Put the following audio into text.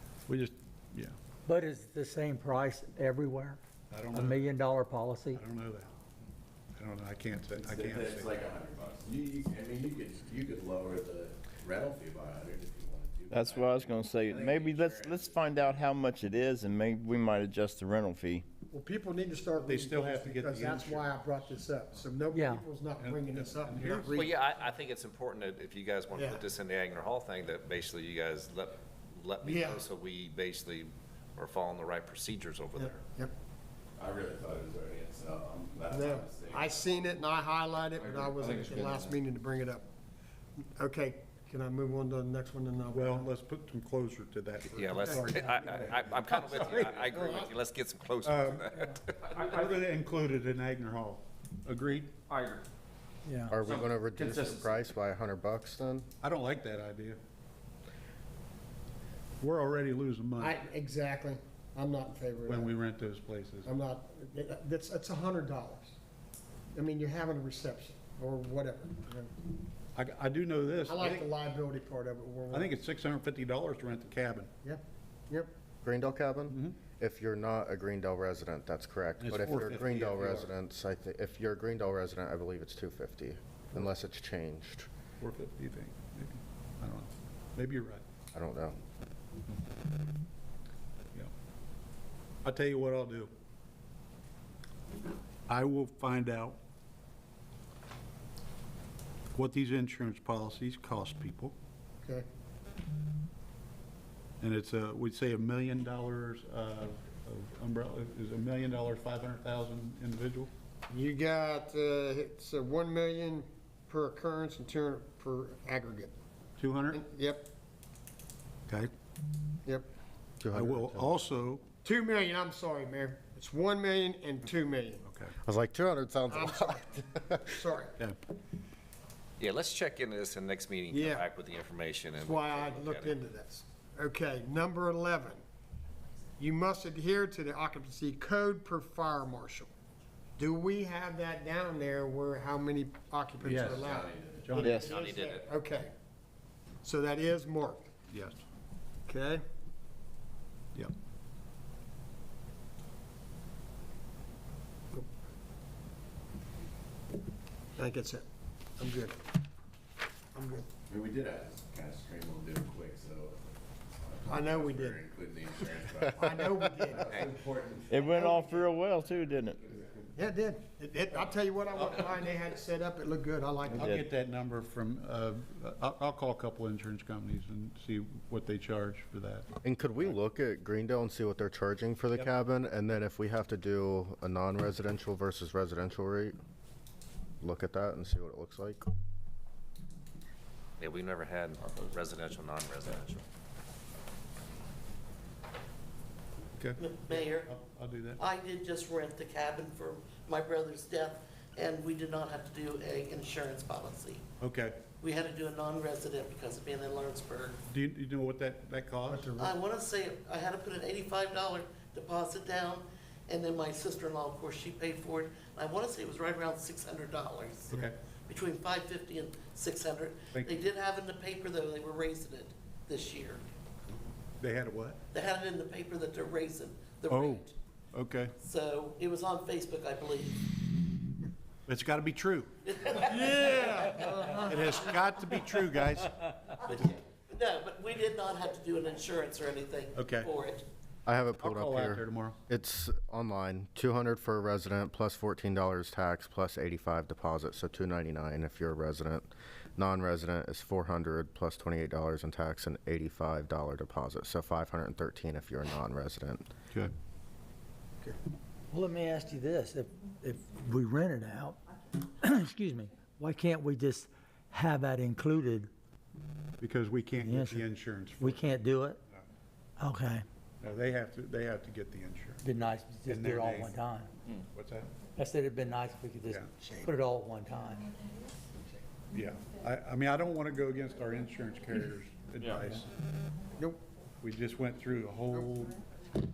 We just, yeah. But is it the same price everywhere? I don't know. A million dollar policy? I don't know that. I don't know. I can't, say- I can't It's say. like a hundred bucks. You, you, I mean, you could, you could lower the rental fee by a hundred if you wanted to. but That's what I was gonna say. I think Maybe let's, insurance let's find out how much it is and maybe we might adjust the rental fee. Well, people need to start. They reading still have things to get the Because that's why I brought this up. So no, Yeah. people's not bringing this up here. Well, yeah, I, I think it's important that if you guys want to Yeah. put this in the Agner Hall thing, that basically you guys let, let me Yeah. know, so we basically are following the right procedures Yep, over there. yep. I really thought it was already, in, so I'm glad I No, was there. I seen it and I highlighted it, but I wasn't at the last meeting to bring it up. Okay, can I move on to the next one and then? I'll- Well, let's put some closure to that. first. Yeah, let's, Sorry. I, I, I'm kind of with you, I, I agree with you, let's get some Um, closer to that. I I would have included in Agner Hall. Agreed? I agree. Yeah. Are we gonna reduce the consistency. price by a hundred bucks then? I don't like that idea. We're already losing I, money exactly. I'm not in favor of when that. we rent those places. I'm not, that's, that's a hundred dollars. I mean, you're having a reception or whatever. you know. I, I do know this. I like the liability part of it. where I think it's six hundred and fifty dollars to rent the cabin. Yep, yep. Greendale cabin? If you're not a Greendale resident, that's correct. Mm-hmm. It's But if you're a $4.50 Greendale if you are. resident, I think, if you're a Greendale resident, I believe it's two fifty, unless it's changed. Four fifty, you think? Maybe. I don't know. Maybe you're right. I don't know. Yeah. I'll tell you what I'll do. I will find out what these insurance policies cost people. Okay, And it's a, we'd say a million dollars uh, of umbrella, is a million dollars, 500,000 individual? you got, uh, it's uh, one million per occurrence and two hundred per aggregate. 200? Yep, Okay. yep. I will also, Two million, I'm sorry, Mayor. It's one million and two million. okay, I was like, two hundred sounds a I'm lot. Sorry. yeah. Yeah, let's check into this in the next meeting, come Yeah. back with the information and. That's why I look at looked it. into this. Okay, number 11. You must adhere to the occupancy code per fire marshal. Do we have that down there where how many occupants Yes. are allowed? Johnny? Yes, Johnny did it. Okay. So that is marked, Yes, okay? yep. I think that's it. I'm good. I'm good. I mean, we did have to kind of scramble and do it quick, so. I know we we're did. Including the insurance. but I know we did. It's important. It went off real well too, didn't it? Yeah, it did. It- it- I'll tell you what, I went by and they had it set up. It looked good. I liked I'll it. get that number from, uh, I'll, I'll call a couple insurance companies and see what they charge for that. And could we look at Greendale and see what they're charging for the cabin? And then if we have to do a non-residential versus residential rate, look at that and see what it looks like? Yeah, we've never had residential, non-residential. Okay, M- Mayor, I'll, I'll do that. I did just rent the cabin for my brother's death, and we did not have to do a insurance policy. Okay. We had to do a non-resident because of being in Lawrenceburg. Do you, you know what that, that costs? I want to say, I had to put an eighty-five dollar deposit down, and then my sister-in-law, of course, she paid for it. I want to say it was right around six hundred dollars. Okay. Between five fifty and six hundred. Thank They you. did have in the paper, though, they were raising it this year. They had a what? They had it in the paper that they're raising the Oh. rate. Okay. So it was on Facebook, I believe. It's got to be true. Yeah. It has got to be true, guys. No, but we did not have to do an insurance or anything Okay. for it. I have it I'll pulled up call out there here. tomorrow. It's online, two hundred for a resident, plus fourteen dollars tax, plus eighty-five deposit, so two ninety-nine if you're a resident. Non-resident is four hundred, plus twenty-eight dollars in tax and eighty-five dollar deposit, so five hundred and thirteen if you're a non-resident. Good. Well, let me ask you this, if, if we rent it out, excuse me, why can't we just have that included? Because we can't get the Yes. insurance. for We it. can't do it? Okay, No, they have to, they have to get the insurance. be nice, if we just In do it their all at name. one time. What's that? I said it'd been nice if we could just put it all at one time. Yeah. I, I mean, I don't want to go against our insurance carrier's advice. Nope. We just went through a whole,